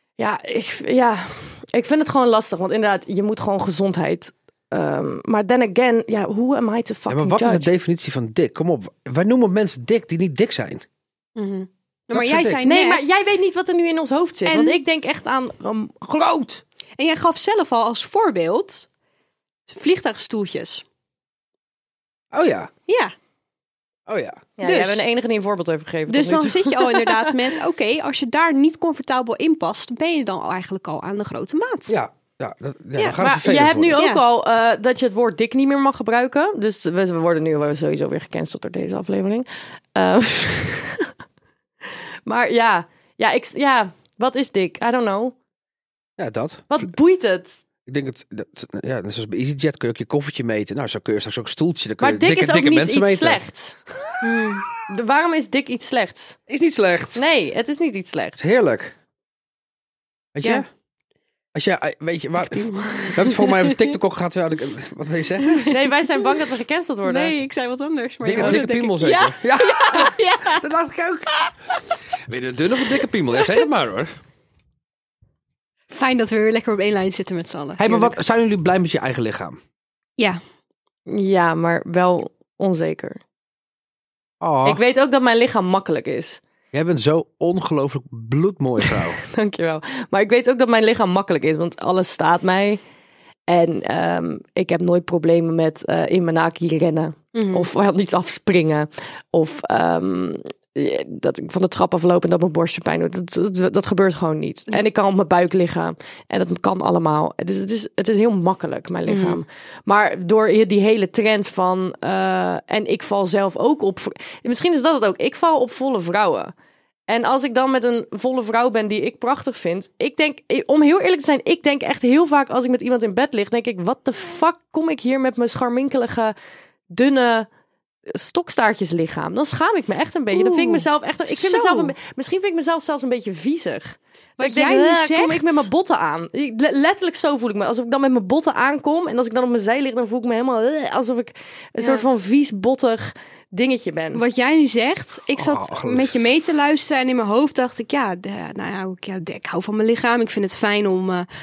Ja, ik, v- ja, ik vind het gewoon lastig. Want inderdaad, je moet gewoon gezondheid. ehm, maar then again, ja, who am I to Ja, fucking maar wat is judge? de definitie van dik? Kom op. Wij noemen mensen dik die niet dik zijn. maar jij ik. zei Nee, net- maar jij weet niet wat er nu in ons hoofd zit. En- Want ik denk echt aan ehm, groot. En jij gaf zelf al als voorbeeld vliegtuigstoeltjes. Dus Oh ja. Ja, Oh ja. Ja, Dus- jij bent de enige die een voorbeeld over gegeven. dus tot nu dan toe. zit je al inderdaad met... Oké, als je daar niet comfortabel in past... ben je dan eigenlijk al aan de grote maat. Ja. Ja, dat, ja, Ja, dan gaan we Maar je vervelend hebt nu worden. ook Ja. al eh, dat je het woord dik niet meer mag gebruiken. Dus we, we worden nu wel sowieso weer gecanceld door deze aflevering. Ehm, maar ja, ja, ik, ja, wat is dik? I don't know. Ja, dat. Wat boeit het? Ik denk dat, dat ja, net zoals bij EasyJet kun je ook je koffertje meten. Nou, zo kun je straks ook een stoeltje. Dan kun Maar je dik dikke, is ook dikke niet iets mensen meten. slechts. Hmm. De- Waarom is dik iets slechts? Is niet slecht. Nee, het is niet iets slechts. Het is heerlijk. Weet je? Ja. Als je, eh, weet je, waar, we hebben het volgens mij op TikTok ook gehad. terwijl ik- Wat wil je zeggen? Nee, wij zijn bang dat we gecanceld worden. Nee, ik zei wat anders. Maar Dikke, ja, dikke dat denk piemel ik- zeker? Ja, ja. dat dacht ik ook. Weer een dunne of een dikke piemel? Ja, zeg het maar hoor. fijn dat we weer lekker op één lijn zitten met z'n allen. Hey, maar Heerlijk. wat, zijn jullie blij met je eigen lichaam? Ja, Ja, maar wel onzeker. Oh, Ik weet ook dat mijn lichaam makkelijk is. jij bent zo ongelooflijk bloedmooie vrouw. Dankjewel. Maar ik weet ook dat mijn lichaam makkelijk is, want alles staat mij. En ehm, ik heb nooit problemen met eh, in mijn naki rennen. Of van iets afspringen. Of ehm, eh, dat ik van de trap afloop en dat mijn borstje pijn doet. Dat, dat, dat gebeurt gewoon niet. En ik kan op mijn buik liggen. En dat kan allemaal. Dus het is, het is heel makkelijk, mijn Mhm. lichaam. Maar door hier die hele trend van... eh, en ik val zelf ook op... Misschien is dat het ook. Ik val op volle vrouwen. En als ik dan met een volle vrouw ben die ik prachtig vind, ik denk, eh, om heel eerlijk te zijn, ik denk echt heel vaak als ik met iemand in bed lig, denk ik, wat de fuck kom ik hier met mijn scharminkelige, dunne stokstaartjes lichaam? Dan schaam ik me echt een beetje. Dan vind ik Oeh, mezelf echt, ik vind zo. mezelf een, be- misschien vind ik mezelf zelfs een beetje viezig. Dat Wat jij nu "Eh, zegt- kom ik met mijn botten aan. Ik- le- letterlijk zo voel ik me. Alsof ik dan met mijn botten aankom. En als ik dan op mijn zij lig, dan voel ik me helemaal... eh, alsof ik een Ja. soort van vies, bottig dingetje ben. Wat jij nu zegt, ik zat Oh, met je mee te luisteren en in mijn hoofd dacht ik, ja, de- nou ja, ik, ja, de- ik hou van mijn lichaam. Ik vind het fijn om eh,